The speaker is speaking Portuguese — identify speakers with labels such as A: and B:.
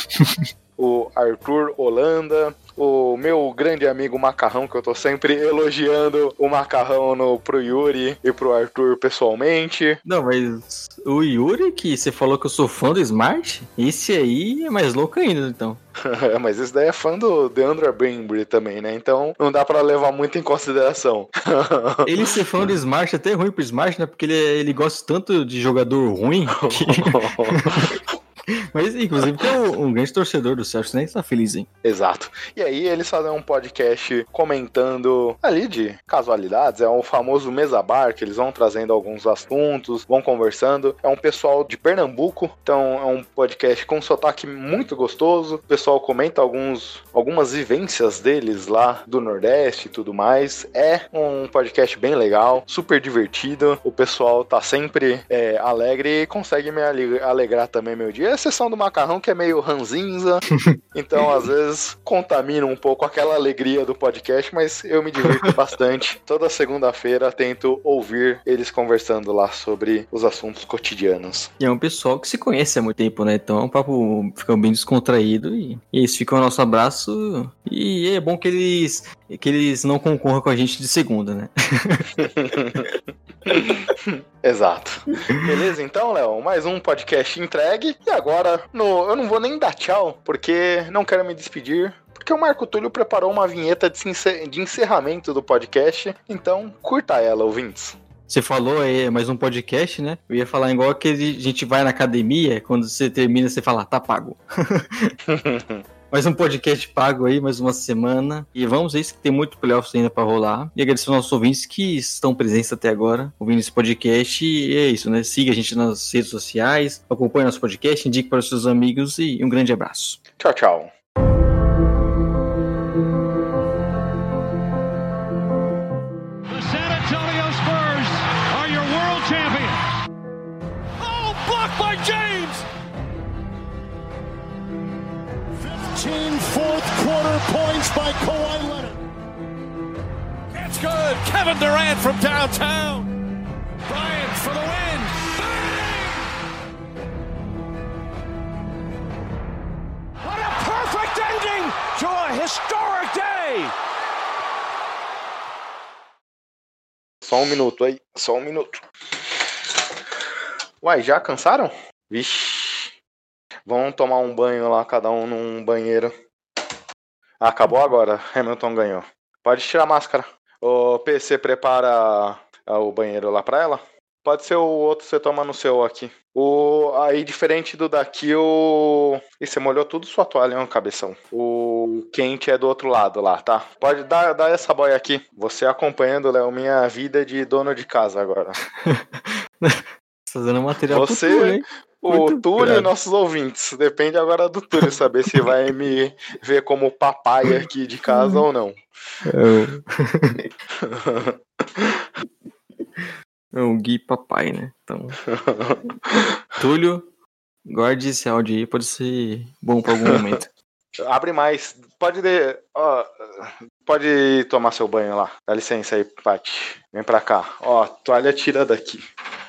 A: o Arthur Holanda, o meu grande amigo Macarrão, que eu tô sempre elogiando o Macarrão no, pro Yuri e pro Arthur pessoalmente.
B: Não, mas o Yuri, que você falou que eu sou fã do Smart, esse aí é mais louco ainda, então.
A: mas esse daí é fã do Deandra Bembry também, né? Então não dá para levar muito em consideração.
B: ele ser fã do Smart é até ruim pro Smart, né? Porque ele, ele gosta tanto de jogador ruim que... Mas, inclusive, tem um, um, grande torcedor do Celtics, né? Que tá feliz, hein?
A: Exato. E aí, eles fazem um podcast comentando ali de casualidades. É o famoso mesa bar, que eles vão trazendo alguns assuntos, vão conversando. É um pessoal de Pernambuco, então é um podcast com um sotaque muito gostoso. O pessoal comenta alguns, algumas vivências deles lá do Nordeste e tudo mais. É um podcast bem legal, super divertido. O pessoal tá sempre é, alegre e consegue me alegrar também meu dia exceção do macarrão, que é meio ranzinza. então, às vezes, contamina um pouco aquela alegria do podcast, mas eu me divirto bastante. Toda segunda-feira tento ouvir eles conversando lá sobre os assuntos cotidianos.
B: E é um pessoal que se conhece há muito tempo, né? Então é um papo fica bem descontraído e, e eles ficam o nosso abraço. E é bom que eles que eles não concorram com a gente de segunda, né?
A: Exato. Beleza, então, Léo, mais um podcast entregue. E agora, no, eu não vou nem dar tchau, porque não quero me despedir. Porque o Marco Túlio preparou uma vinheta de encerramento do podcast. Então, curta ela, ouvintes.
B: Você falou aí mais um podcast, né? Eu ia falar igual que a gente vai na academia, quando você termina, você fala, tá pago. mais um podcast pago aí, mais uma semana. E vamos ver se tem muito playoffs ainda para rolar. E agradecer aos nossos ouvintes que estão presentes até agora, ouvindo esse podcast. E é isso, né? Siga a gente nas redes sociais, acompanhe nosso podcast, indique para os seus amigos e um grande abraço.
A: Tchau, tchau.
C: By Kawhi Leonard. It's good. Kevin Durant from downtown. Bryant for the win. What a perfect ending to a historic day.
A: Só um minuto aí, só um minuto. Uai, já cansaram? Vixe. Vamos tomar um banho lá, cada um num banheiro. Acabou agora. Hamilton ganhou. Pode tirar a máscara. O PC prepara ah, o banheiro lá pra ela. Pode ser o outro você toma no seu aqui. O aí diferente do daqui o e você molhou tudo sua toalha, hein, cabeção. O quente é do outro lado lá, tá? Pode dar, dar essa boia aqui. Você acompanhando, Léo, minha vida de dono de casa agora.
B: Fazendo material
A: Você-
B: pro Túlio,
A: O Túlio e nossos ouvintes. Depende agora do Túlio saber se vai me ver como papai aqui de casa ou não.
B: É o Gui Papai, né? Então. Túlio, guarde esse áudio aí, pode ser bom pra algum momento.
A: Abre mais. Pode de... ó, pode tomar seu banho lá. Dá licença aí, Paty. Vem pra cá. Ó, toalha tira daqui.